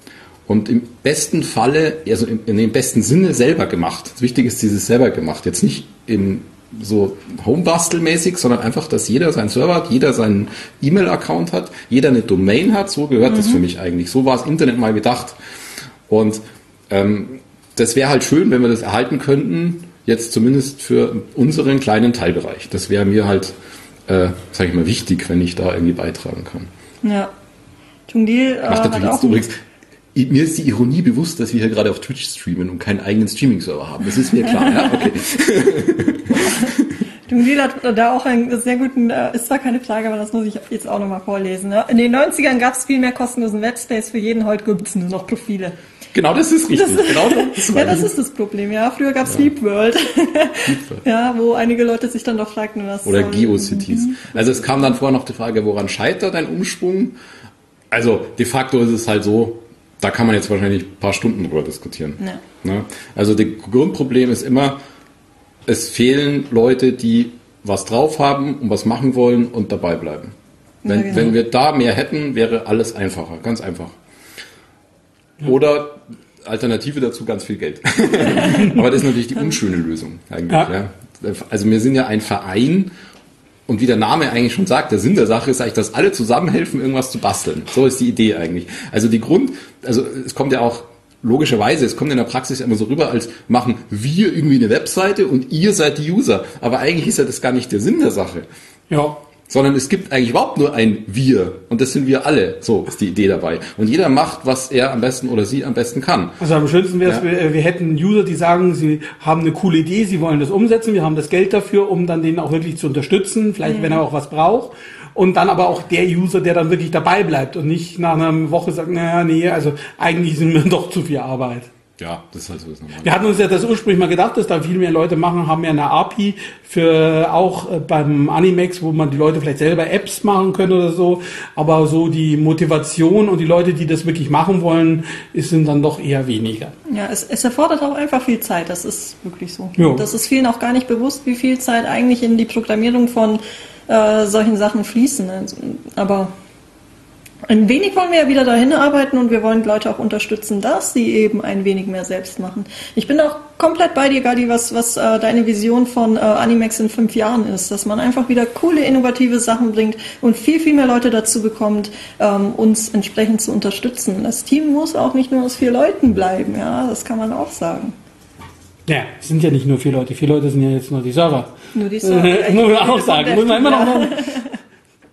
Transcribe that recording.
und im besten Falle, also in dem besten Sinne selber gemacht. Das Wichtige ist dieses selber gemacht. Jetzt nicht in so Homebastel-mäßig, sondern einfach, dass jeder seinen Server hat, jeder seinen E-Mail-Account hat, jeder eine Domain hat. So gehört mhm. das für mich eigentlich. So war das Internet mal gedacht. Und ähm, das wäre halt schön, wenn wir das erhalten könnten, jetzt zumindest für unseren kleinen Teilbereich. Das wäre mir halt äh, sage ich mal, wichtig, wenn ich da irgendwie beitragen kann. Ja. Tungdil äh, Macht natürlich auch jetzt übrigens. Mir ist die Ironie bewusst, dass wir hier gerade auf Twitch streamen und keinen eigenen Streaming-Server haben. Das ist mir klar, ja? Okay. Tungdil hat da auch einen sehr guten, äh, ist zwar keine Frage, aber das muss ich jetzt auch nochmal vorlesen. Ne? In den 90ern gab es viel mehr kostenlosen Webspace für jeden, heute gibt es nur noch Profile. Genau, das ist richtig. Das, genau das ja, das ist das Problem. Ja, früher gab es ja. Sleep World, ja, wo einige Leute sich dann doch fragten, was oder GeoCities. Mhm. Also es kam dann vorher noch die Frage, woran scheitert ein Umschwung? Also de facto ist es halt so, da kann man jetzt wahrscheinlich ein paar Stunden drüber diskutieren. Ja. Ne? Also das Grundproblem ist immer, es fehlen Leute, die was drauf haben und was machen wollen und dabei bleiben. Wenn, ja, genau. wenn wir da mehr hätten, wäre alles einfacher, ganz einfach. Oder Alternative dazu ganz viel Geld. Aber das ist natürlich die unschöne Lösung eigentlich. Ja. Ja. Also wir sind ja ein Verein und wie der Name eigentlich schon sagt, der Sinn der Sache ist eigentlich, dass alle zusammenhelfen, irgendwas zu basteln. So ist die Idee eigentlich. Also die Grund, also es kommt ja auch logischerweise, es kommt in der Praxis immer so rüber, als machen wir irgendwie eine Webseite und ihr seid die User. Aber eigentlich ist ja das gar nicht der Sinn der Sache. Ja sondern es gibt eigentlich überhaupt nur ein Wir und das sind wir alle. So ist die Idee dabei. Und jeder macht, was er am besten oder sie am besten kann. Also am schönsten wäre es, ja. wir, wir, hätten User, die sagen, sie haben eine coole Idee, sie wollen das umsetzen, wir haben das Geld dafür, um dann den auch wirklich zu unterstützen, vielleicht mhm. wenn er auch was braucht. Und dann aber auch der User, der dann wirklich dabei bleibt und nicht nach einer Woche sagt, naja, nee, also eigentlich sind wir doch zu viel Arbeit. Ja, das ist halt so das Normale. Wir hatten uns ja das ursprünglich mal gedacht, dass da viel mehr Leute machen, haben ja eine API für auch äh, beim Animex, wo man die Leute vielleicht selber Apps machen können oder so. Aber so die Motivation und die Leute, die das wirklich machen wollen, sind dann doch eher weniger. Ja, es, es erfordert auch einfach viel Zeit. Das ist wirklich so. Jo. Das ist vielen auch gar nicht bewusst, wie viel Zeit eigentlich in die Programmierung von äh, solchen Sachen fließen. Aber ein wenig wollen wir ja wieder dahin arbeiten und wir wollen Leute auch unterstützen, dass sie eben ein wenig mehr selbst machen. Ich bin auch komplett bei dir, Gadi, was, was äh, deine Vision von äh, Animex in fünf Jahren ist, dass man einfach wieder coole, innovative Sachen bringt und viel, viel mehr Leute dazu bekommt, ähm, uns entsprechend zu unterstützen. Das Team muss auch nicht nur aus vier Leuten bleiben, ja, das kann man auch sagen. Ja, es sind ja nicht nur vier Leute, vier Leute sind ja jetzt nur die Server. Nur die Server. Äh, muss man auch sagen, muss man immer noch